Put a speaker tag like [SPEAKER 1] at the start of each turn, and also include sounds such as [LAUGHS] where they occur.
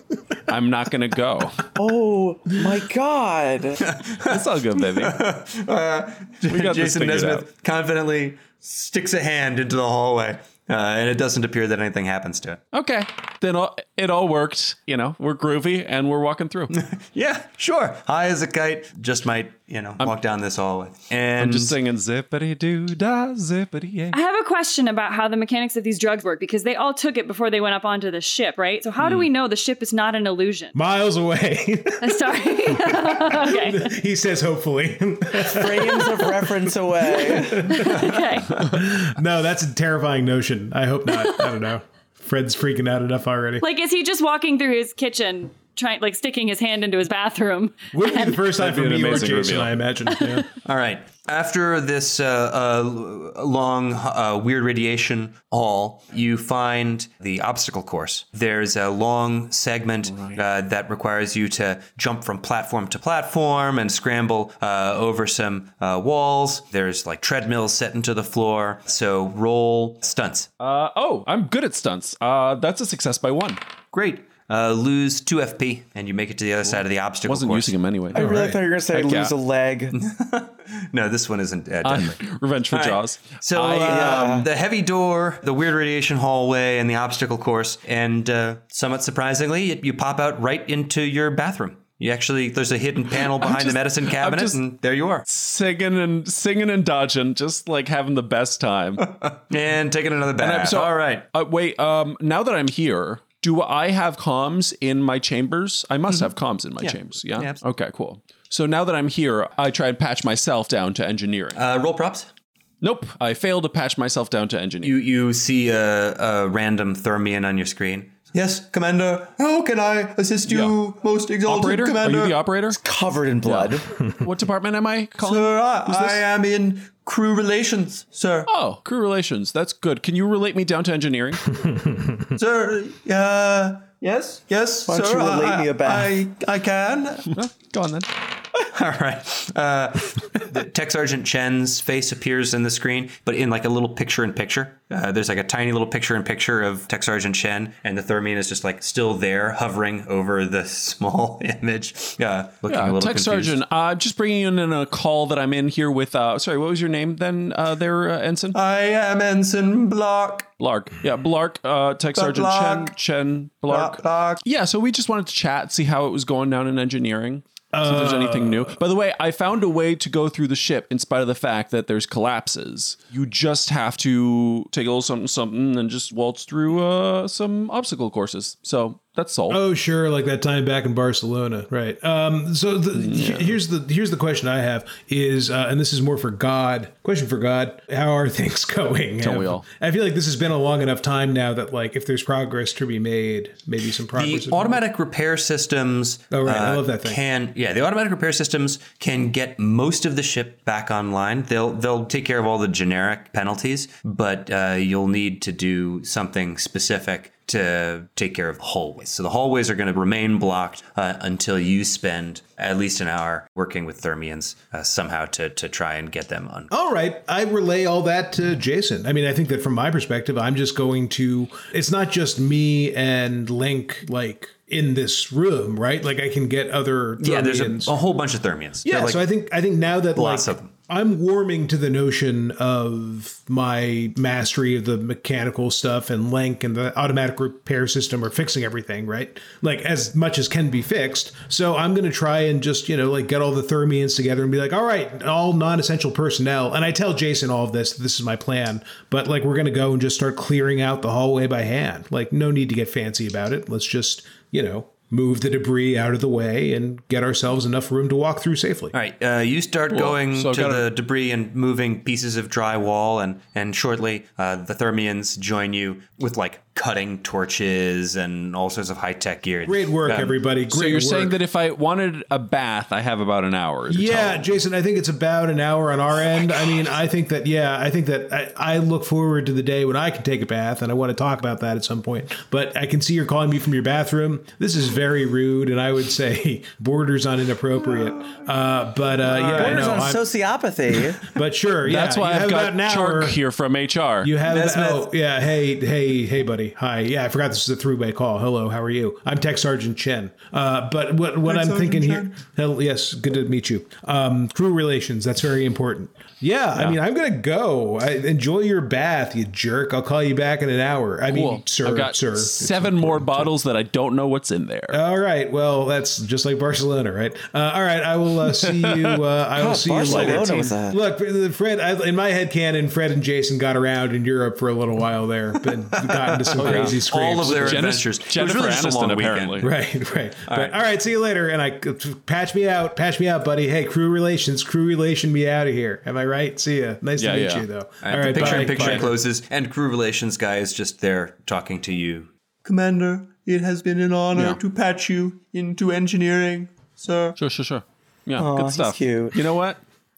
[SPEAKER 1] I'm not going to go.
[SPEAKER 2] Oh my
[SPEAKER 1] [LAUGHS]
[SPEAKER 2] god.
[SPEAKER 1] That's all good, baby. we got this
[SPEAKER 3] Jason
[SPEAKER 1] figured
[SPEAKER 3] Nesmith
[SPEAKER 1] out.
[SPEAKER 3] confidently sticks a hand into the hallway, uh, and it doesn't appear that anything happens to it.
[SPEAKER 1] Okay. Then all, it all worked. You know, we're groovy and we're walking through.
[SPEAKER 3] Yeah, sure. High as a kite, just might you know walk down this hallway. And
[SPEAKER 1] I'm just singing zippity doo da zippity yay.
[SPEAKER 4] I have a question about how the mechanics of these drugs work because they all took it before they went up onto the ship, right? So
[SPEAKER 5] Hmm.
[SPEAKER 4] how do we know the ship is not an illusion?
[SPEAKER 5] Miles away, [LAUGHS]
[SPEAKER 4] [LAUGHS] Sorry. okay.
[SPEAKER 5] he says. Hopefully, [LAUGHS]
[SPEAKER 2] Frames of reference away.
[SPEAKER 4] Okay.
[SPEAKER 5] no. That's a terrifying notion. I hope not. I don't know. Fred's freaking out enough already.
[SPEAKER 4] Like, is he just walking through his kitchen, trying, like, sticking his hand into his bathroom?
[SPEAKER 5] Wouldn't be the first time for
[SPEAKER 1] That'd be an
[SPEAKER 5] me or
[SPEAKER 1] amazing
[SPEAKER 5] Jason,
[SPEAKER 1] reveal.
[SPEAKER 5] I imagine. Yeah. [LAUGHS]
[SPEAKER 3] All right. After this uh, uh, long, uh, weird radiation hall, you find the obstacle course. There's a long segment uh, that requires you to jump from platform to platform and scramble uh, over some uh, walls. There's like treadmills set into the floor. So roll stunts.
[SPEAKER 1] Uh, oh, I'm good at stunts. Uh, that's a success by one.
[SPEAKER 3] Great. Uh, lose two FP, and you make it to the other side of the obstacle
[SPEAKER 1] Wasn't
[SPEAKER 3] course.
[SPEAKER 1] using them anyway.
[SPEAKER 2] I really thought you were gonna say
[SPEAKER 1] Heck yeah.
[SPEAKER 2] lose a leg.
[SPEAKER 3] No, this one isn't uh, deadly.
[SPEAKER 1] [LAUGHS] Revenge for
[SPEAKER 3] [LAUGHS] All right.
[SPEAKER 1] Jaws.
[SPEAKER 3] So
[SPEAKER 1] I,
[SPEAKER 3] um, the heavy door, the weird radiation hallway, and the obstacle course, and uh, somewhat surprisingly, it, you pop out right into your bathroom. You actually there's a hidden [LAUGHS] panel behind the
[SPEAKER 1] just-
[SPEAKER 3] medicine
[SPEAKER 1] I'm
[SPEAKER 3] cabinet,
[SPEAKER 1] just-
[SPEAKER 3] and there you are.
[SPEAKER 1] singing and singing and dodging, just like having the best
[SPEAKER 3] [LAUGHS]
[SPEAKER 1] time.
[SPEAKER 3] And taking another
[SPEAKER 1] I'm
[SPEAKER 3] bath.
[SPEAKER 1] so-
[SPEAKER 3] All right.
[SPEAKER 1] Uh, wait, um, now that I'm here, do I have comms in my chambers? I must have comms in my chambers. Yeah.
[SPEAKER 3] Mm-hmm. Yeah, abs-
[SPEAKER 1] okay, cool. So now that I'm here, I try and patch myself down to engineering.
[SPEAKER 3] Uh, roll props.
[SPEAKER 1] nope, I fail to patch myself down to engineering.
[SPEAKER 3] You you see a, a random thermion on your screen.
[SPEAKER 6] Yes, Commander. How can I assist you, most exalted
[SPEAKER 1] operator? Are
[SPEAKER 6] Commander?
[SPEAKER 1] you the
[SPEAKER 3] [LAUGHS]
[SPEAKER 1] operator?
[SPEAKER 2] Covered in blood. [LAUGHS]
[SPEAKER 1] what department am I calling?
[SPEAKER 6] Sir, I, I am in crew relations, sir.
[SPEAKER 1] Oh, crew relations. That's good. Can you relate me down to engineering?
[SPEAKER 6] Sir, uh, yes, yes,
[SPEAKER 2] don't
[SPEAKER 6] sir.
[SPEAKER 2] you relate
[SPEAKER 6] I,
[SPEAKER 2] me a bath?
[SPEAKER 6] I, I can.
[SPEAKER 1] Huh? Go on then.
[SPEAKER 3] All [LAUGHS] right. Uh, the Tech Sergeant Chen's face appears in the screen, but in like a little picture in picture. Uh, there's like a tiny little picture in picture of Tech Sergeant Chen, and the Thermion is just like still there, hovering over the [LAUGHS] small image. Yeah, looking a
[SPEAKER 1] Uh,
[SPEAKER 3] little
[SPEAKER 1] Tech
[SPEAKER 3] confused.
[SPEAKER 1] Sergeant, uh, just bringing in a call that I'm in here with. Uh, sorry, what was your name then? Uh, there, uh, Ensign
[SPEAKER 6] I am Ensign Block.
[SPEAKER 1] Blark. Yeah, Blark. Uh, Tech Sergeant Chen
[SPEAKER 6] Blark.
[SPEAKER 1] Chen Blark.
[SPEAKER 6] Block.
[SPEAKER 1] Yeah, so we just wanted to chat, see how it was going down in engineering. See if there's anything new. By the way, I found a way to go through the ship in spite of the fact that there's collapses. You just have to take a little something, something, and just waltz through uh, some obstacle courses. So that's all.
[SPEAKER 5] Oh sure, like that time back in Barcelona, right? Um, so the, he- here's the here's the question I have is, uh, and this is more for God. Question for God: How are things [LAUGHS] going?
[SPEAKER 1] we all?
[SPEAKER 5] I feel like this has been a long enough time now that like if there's progress to be made, maybe some progress. is
[SPEAKER 3] The
[SPEAKER 5] made.
[SPEAKER 3] automatic repair systems uh,
[SPEAKER 5] Oh, right. I love that thing.
[SPEAKER 3] can yeah, the automatic repair systems can get most of the ship back online. They'll they'll take care of all the generic penalties, but uh, you'll need to do something specific to take care of the hallways. So the hallways are going to remain blocked uh, until you spend at least an hour working with Thermians uh, somehow to, to try and get them un.
[SPEAKER 5] All right, I relay all that to Jason. I mean, I think that from my perspective, I'm just going to. It's not just me and Link like in this room, right? Like I can get other.
[SPEAKER 3] yeah, there's
[SPEAKER 5] Thermians.
[SPEAKER 3] a, a whole bunch of Thermians.
[SPEAKER 5] Yeah,
[SPEAKER 3] They're like-
[SPEAKER 5] so I think I think now that
[SPEAKER 3] Lots
[SPEAKER 5] like
[SPEAKER 3] of them.
[SPEAKER 5] I'm warming to the notion of my mastery of the mechanical stuff and link and the automatic repair system are fixing everything, right? Like as much as can be fixed. So I'm gonna try and just, you know, like get all the thermians together and be like, all right, all non-essential personnel. And I tell Jason all of this, this is my plan, but like we're gonna go and just start clearing out the hallway by hand. Like, no need to get fancy about it. Let's just, you know, move the debris out of the way and get ourselves enough room to walk through safely.
[SPEAKER 3] All right, uh, you start going
[SPEAKER 1] so
[SPEAKER 3] to
[SPEAKER 1] gotta-
[SPEAKER 3] the debris and moving pieces of drywall, and and shortly uh, the Thermians join you with like cutting torches and all sorts of high tech gear.
[SPEAKER 5] Great work,
[SPEAKER 3] Um,
[SPEAKER 5] everybody. Great
[SPEAKER 1] So you're
[SPEAKER 5] work.
[SPEAKER 1] saying that if I wanted a bath, I have about an hour. is your
[SPEAKER 5] yeah,
[SPEAKER 1] total.
[SPEAKER 5] Jason, I think it's about an hour
[SPEAKER 1] Oh
[SPEAKER 5] on our end. I mean, I think that, yeah, I think that I, I look forward to the day when I can take a bath, and I want to talk about that at some point. But I can see you're calling me from your bathroom. This is very rude, and I would say [LAUGHS] borders on inappropriate.
[SPEAKER 1] Oh.
[SPEAKER 5] Uh, but uh, yeah,
[SPEAKER 2] Borders
[SPEAKER 5] no,
[SPEAKER 2] on
[SPEAKER 5] I'm-
[SPEAKER 2] sociopathy.
[SPEAKER 5] but sure, yeah,
[SPEAKER 1] That's why
[SPEAKER 5] you
[SPEAKER 1] I've
[SPEAKER 5] have
[SPEAKER 1] got
[SPEAKER 5] about an hour.
[SPEAKER 1] Chark here from HR.
[SPEAKER 5] You have
[SPEAKER 2] Nesmith.
[SPEAKER 5] oh yeah hey hey hey buddy hi yeah I forgot this is a three way call hello how are you I'm Tech Sergeant Chen uh but what what I'm
[SPEAKER 6] Sergeant
[SPEAKER 5] thinking
[SPEAKER 6] Chen.
[SPEAKER 5] here hell, yes good to meet you um crew relations that's very important yeah, I mean I'm gonna go I, enjoy your bath you jerk I'll call you back in an hour I mean
[SPEAKER 1] cool.
[SPEAKER 5] sir
[SPEAKER 1] I've got
[SPEAKER 5] sir Uh,
[SPEAKER 1] seven more bottles that I don't know what's in there.
[SPEAKER 5] all right well that's just like Barcelona right uh, all right I will uh, see you uh, I will see you later.
[SPEAKER 2] Barcelona was a
[SPEAKER 5] Look, Fred. I, in my head canon, Fred and Jason got around in Europe for a little while there, but got into some crazy scrapes.
[SPEAKER 3] all of their
[SPEAKER 1] Jennis-
[SPEAKER 3] adventures. It was
[SPEAKER 1] Jennifer
[SPEAKER 3] really just a long
[SPEAKER 1] Aniston,
[SPEAKER 3] weekend.
[SPEAKER 1] apparently.
[SPEAKER 5] [LAUGHS] Right, right. but all right, see you later. And I patch me out, patch me out, buddy. Hey, crew relations, crew relation me out of here. Am I right? See ya. Nice
[SPEAKER 1] Yeah,
[SPEAKER 5] to meet
[SPEAKER 1] yeah.
[SPEAKER 5] you, though.
[SPEAKER 3] All right, the picture in picture closes, and crew relations guy is just there talking to you.
[SPEAKER 6] Commander, it has been an honor
[SPEAKER 1] Yeah.
[SPEAKER 6] to patch you into engineering, sir.
[SPEAKER 1] Sure, sure, sure. Yeah,
[SPEAKER 2] he's
[SPEAKER 1] good stuff.
[SPEAKER 2] cute.
[SPEAKER 1] You know what?